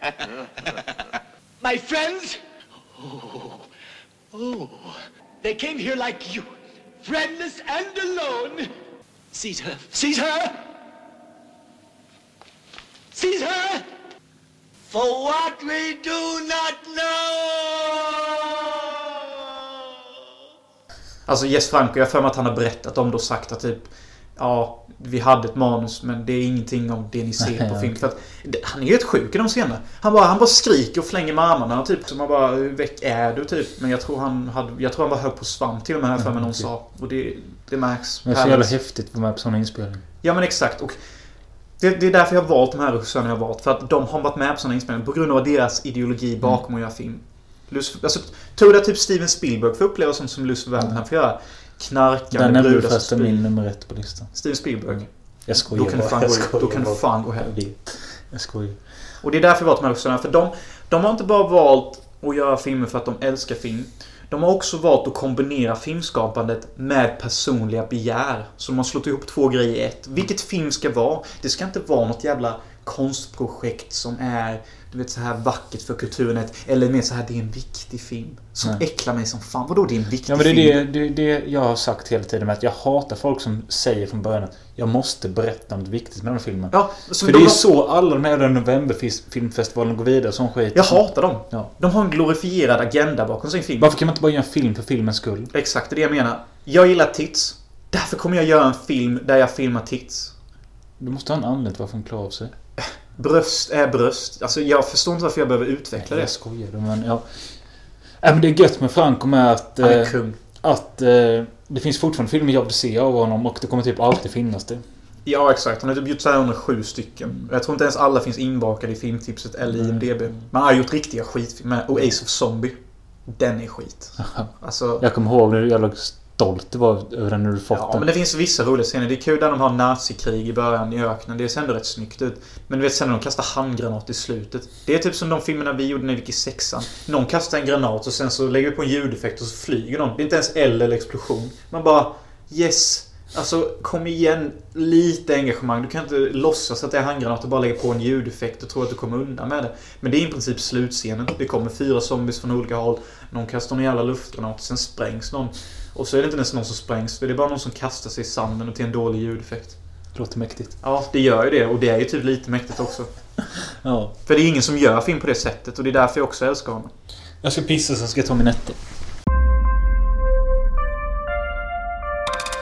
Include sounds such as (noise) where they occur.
My friends? Oh, oh, they came here like you, friendless and alone. Caesar, Caesar! Caesar! For what we do not know! Alltså Jess Franco, jag har för mig att han har berättat om det och sagt att typ Ja, vi hade ett manus men det är ingenting om det ni ser på film. För att, han är ju helt sjuk i de scenerna. Han bara, han bara skriker och flänger med armarna och typ så man bara Hur väck är du typ? Men jag tror han hade, jag tror han var hög på svamp till och med här för mig någon sa. Och det, det märks. Det är så jävla häftigt att vara med på sån inspelning. Ja men exakt. Och det, det är därför jag har valt de här regissörerna jag har valt. För att de har varit med på sådana inspelningar. På grund av deras ideologi bakom att göra film. Lust, alltså, tror att typ Steven Spielberg får uppleva sånt som Lucifer Valentine får göra? Knarka Den med nämnde du brudar spyr. min nummer ett på listan. Steven Spielberg. Jag skojar Då kan bara. Jag gå, skojar då kan du fan gå hem. Jag vet. Jag skojar. Och det är därför jag har de här regissörerna. För de, de har inte bara valt att göra filmer för att de älskar film. De har också valt att kombinera filmskapandet med personliga begär. Så de har slått ihop två grejer i ett. Vilket film ska vara? Det ska inte vara något jävla konstprojekt som är du vet så här vackert för kulturen. Eller mer så här, det är en viktig film. Som Nej. äcklar mig som fan. Vadå det är en viktig Ja men det är film? det, det, det jag har sagt hela tiden med att jag hatar folk som säger från början att jag måste berätta något viktigt med den här filmen. Ja, För de det är har- så alla de här Novemberfilmfestivalen går vidare som skit. Jag hatar dem. Ja. De har en glorifierad agenda bakom sin film. Varför kan man inte bara göra en film för filmens skull? Exakt, det är det jag menar. Jag gillar tits. Därför kommer jag göra en film där jag filmar tits. Du måste ha en anledning till varför hon klarar av sig. Bröst är bröst. Alltså jag förstår inte varför jag behöver utveckla det. Jag skojar men ja. Äh, men det är gött med Franco med att... Han är eh, kung. Att eh, det finns fortfarande filmer jag vill se av honom och det kommer typ alltid finnas det. Ja, exakt. Han har typ gjort så här under sju stycken. Jag tror inte ens alla finns inbakade i filmtipset eller Mm. IMDB. Men han har gjort riktiga skitfilmer. Och Ace of Zombie. Den är skit. (laughs) Alltså... Jag kommer ihåg hur jävla stolt du var över den när du fått Ja, den. men det finns vissa roliga scener. Det är kul när de har nazikrig i början i öknen. Det ser ändå rätt snyggt ut. Men du vet sen när de kastar handgranat i slutet. Det är typ som de filmerna vi gjorde när vi gick i sexan. Någon kastar en granat och sen så lägger vi på en ljudeffekt och så flyger någon. Det är inte ens eld eller explosion. Man bara Yes! Alltså kom igen. Lite engagemang. Du kan inte låtsas att det är handgranat och bara lägga på en ljudeffekt och tro att du kommer undan med det. Men det är i princip slutscenen. Det kommer fyra zombies från olika håll. Någon kastar en jävla luftgranat. Sen sprängs någon. Och så är det inte ens någon som sprängs. För det är bara någon som kastar sig i sanden och till en dålig ljudeffekt. Det låter mäktigt. Ja, det gör ju det. Och det är ju typ lite mäktigt också. (laughs) Ja. För det är ingen som gör film på det sättet. Och det är därför jag också älskar honom. Jag ska pissa sen ska jag ta min etta.